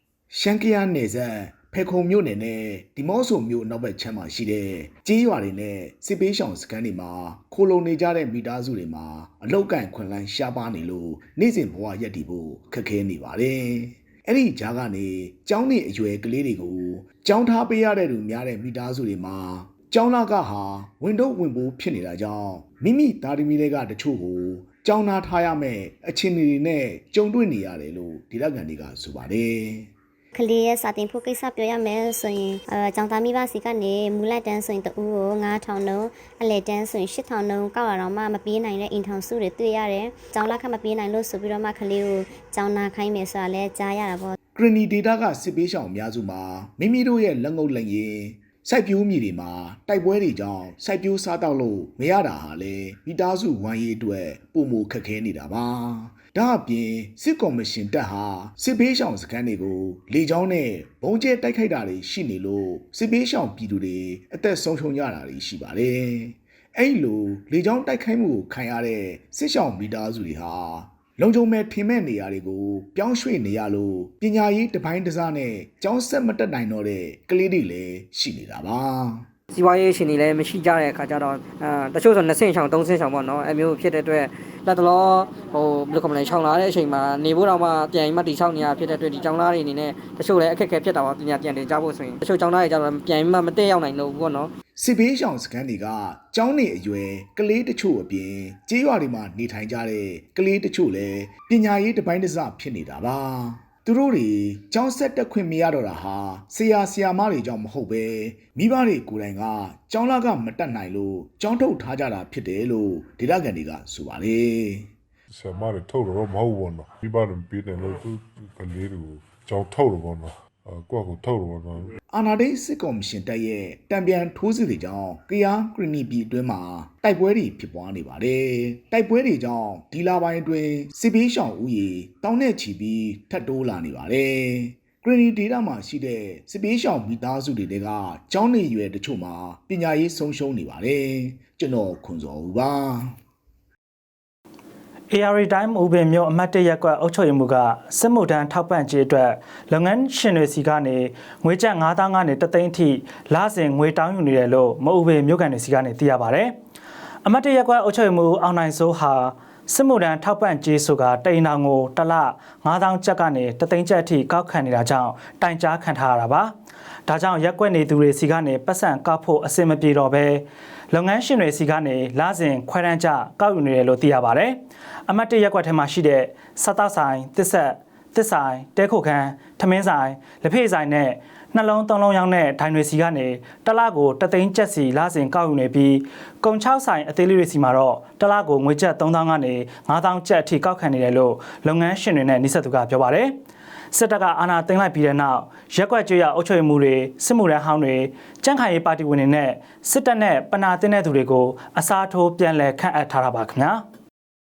ရှမ်းကယားနယ်စပ်ဖေခုံမြို့နယ်နဲ့ဒီမော့ဆိုမြို့နောက်ဘက်ချမ်းမှာရှိတဲ့ကြေးရွာတွေနဲ့စစ်ပေးရှောင်စခန်းတွေမှာခိုလုံနေကြတဲ့မိသားစုတွေမှာအလောက်ကန်ခွန်လန်းရှားပါနေလို့နေ့စဉ်ဘဝရက်တည်ဖို့ခက်ခဲနေပါတယ်။ အဲ့ဒီကြားကနေကျောင်းနေအရွယ်ကလေးတွေကိုကျောင်းထားပေးရတဲ့လူများတဲ့မိသားစုတွေမှာကျောင်းလာကဟာဝင်တော့ဝင်ပိုးဖြစ်နေတာကြောင့်မိမိသားသမီးတွေကတချို့ကိုကျောင်းသားထားရမယ့်အခြေအနေတွေနဲ့ကြုံတွေ့နေရတယ်လို့ဒေသခံတွေကဆိုပါတယ်။ ကလေးရဲ့စာတင်ဖို့ကိစ္စပြောရမယ်ဆိုရင်အဲကျောင်းသားမိဘစီကနေမူလက်တန်းဆိုရင်တူကို9000နှုန်းအလဲတန်းဆိုရင်8000နှုန်းကောက်ရတော့မှမပြေးနိုင်တဲ့အိမ်ထောင်စုတွေတွေ့ရတယ်။ကျောင်းလက်ခမပြေးနိုင်လို့ဆိုပြီးတော့မှကလေးကိုကျောင်းနာခိုင်းမယ်ဆိုတာလဲကြားရတာပေါ့ဂရနီဒေတာကစစ်ပေးရှောင်အများစုမှာမိမိတို့ရဲ့လက်ငုပ်လက်ရင်စိုက်ပျိုးမြေတွေမှာတိုက်ပွဲတွေကြောင့်စိုက်ပျိုးစားတောက်လို့မရတာဟာလေမိသားစုဝမ်းရေးအတွက်ပုံမခက်ခဲနေတာပါ ဒါအပြင်စစ်ကော်မရှင်တပ်ဟာစစ်ပေးရှောင်စခန်းတွေကိုလေကြောင်းနဲ့ဘုံကျဲတိုက်ခိုက်တာတွေရှိနေလို့စစ်ပေးရှောင်ပြည်သူတွေအသက်ဆုံးရှုံးရတာတွေရှိပါတယ်အဲ့လိုလေကြောင်းတိုက်ခိုက်မှုကိုခံရတဲ့စစ်ရှောင်မိသားစုတွေဟာလုံခြုံမဲ့ထင်မဲ့နေရာတွေကိုပြောင်းရွှေ့နေရလို့ပညာရေးတစ်ပိုင်းတစ်စားနဲ့ကျောင်းဆက်မတက်နိုင်တော့တဲ့ကလေးတွေလည်းရှိနေတာပါ စီးပွားရေးရှင်တွေလည်းမရှိကြတဲ့အခါကျတော့အဲတချို့ဆို2ဆင့်ချောင်း3ဆင့်ချောင်းပေါ့နော်အဲမျိုးဖြစ်တဲ့အတွက်လက်တလောဟိုဘယ်လိုကမလဲချောင်းလာတဲ့အချိန်မှာနေဖို့တော့မှပြန်ပြီးမှတိချောင်းနေရဖြစ်တဲ့အတွက်ဒီចောင်းသားတွေအနေနဲ့တချို့လည်းအခက်အခဲဖြစ်တာပါပညာပြန်တင်ကြဖို့ဆိုရင်တချို့ចောင်းသားတွေကျတော့ပြန်ပြီးမှမတက်ရောက်နိုင်လို့ဘူးပေါ့နော်စစ်ဘေးရှောင်စခန်းတွေကကျောင်းနေအရွယ်ကလေးတချို့အပြင်ကျေးရွာတွေမှာနေထိုင်ကြတဲ့ကလေးတချို့လည်းပညာရေးတစ်ပိုင်းတစ်စဖြစ်နေတာပါ သူတို့တွေကျောင်းဆက်တက်ခွင့်မရတော့တာဟာဆရာဆရာမတွေကြောင့်မဟုတ်ပဲမိဘတွေကိုယ်တိုင်ကကျောင်းလာကမတက်နိုင်လို့ကျောင်းထုတ်ထားကြတာဖြစ်တယ်လို့ဒေသခံတွေကဆိုပါတယ်ဆရာမတွေထုတ်တော့မဟုတ်ဘူးနော်ဒီပါရင်ပြီးတယ်လို့သူကလေးတွေကိုကြောင်းထုတ်လို့ပေါ့နော်အဲ ကိုယ့်ကိုထုတ်လို့ပေါ့နော်အာနာဒိတ်စစ်ကော်မရှင်တပ်ရဲ့တံပြန်ထိုးစစ်တွေကြောင့်ကယားဂရနီပြည်အတွင်းမှာတိုက်ပွဲတွေဖြစ်ပွားနေပါတယ်။တိုက်ပွဲတွေကြောင့်ဒီလာပိုင်းအတွင်းစစ်ဘေးရှောင်ဦးရေတောင်းနဲ့ချီပြီးထပ်တိုးလာနေပါတယ်။ဂရနီဒေတာမှာရှိတဲ့စစ်ဘေးရှောင်မိသားစုတွေကကျောင်းနေရွယ်တချို့မှာပညာရေးဆုံးရှုံးနေပါတယ်။ကျွန်တော်ခွန်စောဦးပါ။ AR Time ဥပင်မြို့အမတ်တရက်ကွက်အုပ်ချုပ်ရေးမှူးကစစ်မှုထမ်းထောက်ပံ့ကြေးအတွက်လုပ်ငန်းရှင်တွေစီကနေငွေကျပ်9000ကနေတသိန်းထိလစဉ်ငွေတောင်းယူနေတယ်လို့မအုပ်ပင်မြို့ကန်တွေစီကနေသိရပါဗျ။အမတ်တရက်ကွက်အုပ်ချုပ်ရေးမှူးအောင်နိုင်စိုးဟာ စစ်မှုထမ်းထောက်ပံ့ကြေးဆိုတာတိန်တောင်ကိုတစ်လ9000ကျပ်ကနေတသိန်းကျပ်အထိကောက်ခံနေတာကြောင့်တိုင်ကြားခံထားရတာပါ။ဒါကြောင့်ရက်ကွက်နေသူတွေစီကနေပတ်စံကောက်ဖို့အဆင်မပြေတော့ဘဲလုပ်ငန်းရှင်တွေစီကနေလစဉ်ခွဲတန်းကြကောက်ယူနေတယ်လို့သိရပါတယ်။အမတ်တရက်ကွက်ထဲမှာရှိတဲ့စက်တောက်ဆိုင်တစ်ဆက် တစ်ဆိုင်တဲခုခန်းထမင်းဆိုင်လက်ဖေးဆိုင်နဲ့နှလုံးသုံးလုံးရောင်းတဲ့ဒိုင်တွေစီကနေတစ်လကိုတသိန်းကျပ်စီလစဉ်ကောက်ယူနေပြီးကုံ6ဆိုင်အသေးလေးတွေစီမှာတော့တစ်လကိုငွေကျပ်3000ကနေ9000ကျပ်အထိကောက်ခံနေတယ်လို့လုပ်ငန်းရှင်တွေနဲ့နှိစက်သူကပြောပါတယ်စစ်တပ်ကအာဏာသိမ်းလိုက်ပြီးတဲ့နောက်ရက်ကွက်ကျွေးရအုပ်ချုပ်မှုတွေစစ်မှုရန်ဟောင်းတွေကြန့်ခိုင်ရေးပါတီဝင်တွေနဲ့စစ်တပ်နဲ့ပနာတင်းတဲ့သူတွေကိုအစားထိုးပြန်လည်ခန့်အပ်ထားတာပါခင်ဗျာ